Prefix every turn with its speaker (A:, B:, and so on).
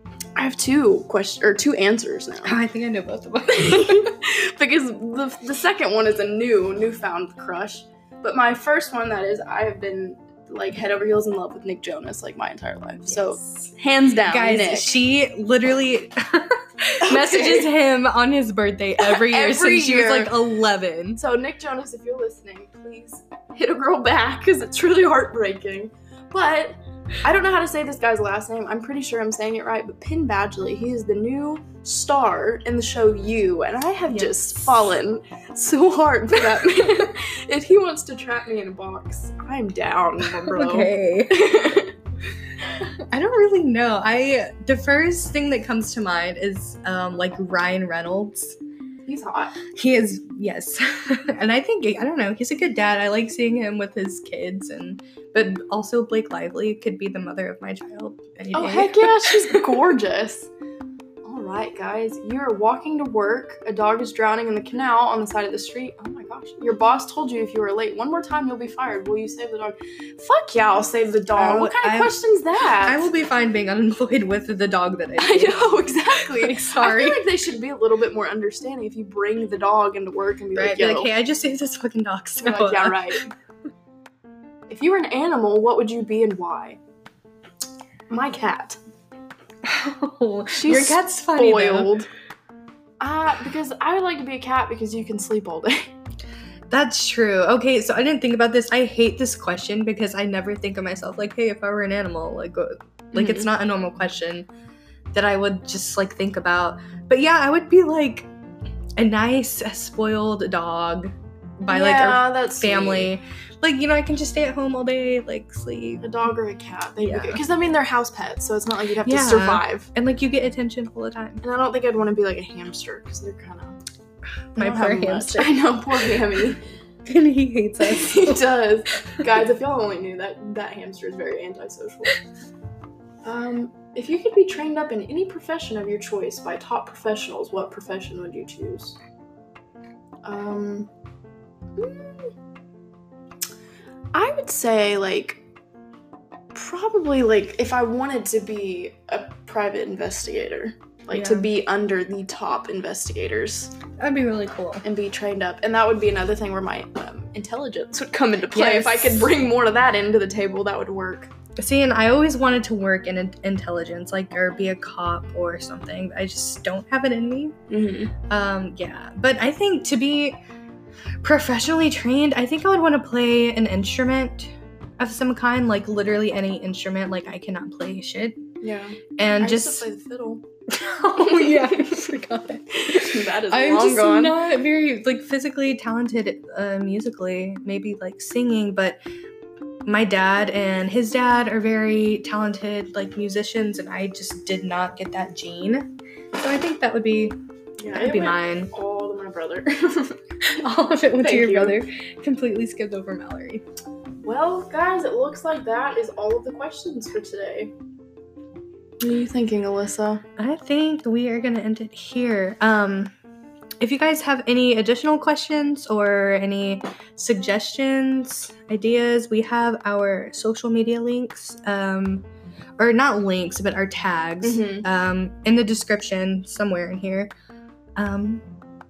A: I have two questions or two answers now.
B: I think I know both of them.
A: because the, the second one is a new newfound crush, but my first one that is I have been like head over heels in love with Nick Jonas like my entire life. So hands down,
B: Guys,
A: Nick.
B: she literally messages him on his birthday every year
A: Every
B: since she was like 11.
A: So Nick Jonas, if you're listening, please hit a girl back because it's really heartbreaking. But I don't know how to say this guy's last name. I'm pretty sure I'm saying it right, but Penn Badgley, he is the new star in the show You, and I have just fallen so hard for that man. if he wants to trap me in a box, I'm down, bro.
B: Okay. I don't really know. I the first thing that comes to mind is um like Ryan Reynolds.
A: He's hot.
B: He is yes. and I think I don't know, he's a good dad. I like seeing him with his kids and but also Blake Lively could be the mother of my child any
A: Oh
B: day.
A: heck yeah, she's gorgeous. Right, guys, you're walking to work. A dog is drowning in the canal on the side of the street. Oh my gosh! Your boss told you if you were late one more time, you'll be fired. Will you save the dog? Fuck yeah, I'll save the dog.
B: I
A: what kind of
B: I-
A: question's that?
B: I will be fine being unemployed with the dog that I
A: I know exactly.
B: Like, sorry.
A: I feel like they should be a little bit more understanding if you bring the dog into work and be
B: Right,
A: like,
B: be like, hey, I just saved this fucking dog. So,
A: like, yeah, right. if you were an animal, what would you be and why? My cat. She's
B: your cat's funny.
A: Spoiled. Uh, because I would like to be a cat because you can sleep all day.
B: That's true. Okay, so I didn't think about this. I hate this question because I never think of myself like, hey, if I were an animal, like, uh, like it's
A: Mhm.
B: not a normal question that I would just like think about. But yeah, I would be like a nice, spoiled dog by like a family. Like you know, I can just stay at home all day, like sleep.
A: A dog or a cat.
B: Yeah.
A: Because I mean, they're house pets, so it's not like you'd have
B: Yeah.
A: to survive.
B: and like you get attention all the time.
A: And I don't think I'd want to be like a hamster because they're kind of.
B: My poor hamster,
A: I know, poor hammy.
B: and he hates us.
A: he does. Guys, if y'all only knew that that hamster is very antisocial. Um, if you could be trained up in any profession of your choice by top professionals, what profession would you choose? Um, mm, I would say like probably like if I wanted to be a private investigator, like to be under the top investigators
B: That'd be really cool.
A: and be trained up. And that would be another thing where my um, intelligence would come into play. If I could bring more of that into the table, that would work.
B: See, and I always wanted to work in in- intelligence, like or be a cop or something. I just don't have it in me.
A: Mm-hmm.
B: Um, yeah, but I think to be professionally trained, I think I would want to play an instrument of some kind, like literally any instrument. Like I cannot play shit,
A: Yeah.
B: and
A: I
B: just
A: used to play the fiddle.
B: oh yeah, I forgot that.
A: that is
B: I'm
A: long
B: just
A: gone.
B: not very like physically talented uh, musically. Maybe like singing, but my dad and his dad are very talented like musicians, and I just did not get that gene. So I think that would be
A: yeah,
B: that would be mine.
A: All to my brother.
B: All of it went to your
A: you.
B: brother. Completely skipped over Mallory.
A: well, guys, it looks like that is all of the questions for today. What are you thinking, Alyssa?
B: I think we are gonna end it here. Um, if you guys have any additional questions or any suggestions, ideas, we have our social media links, um, or not links, but our tags
A: Mhm.
B: um, in the description somewhere in here. Um,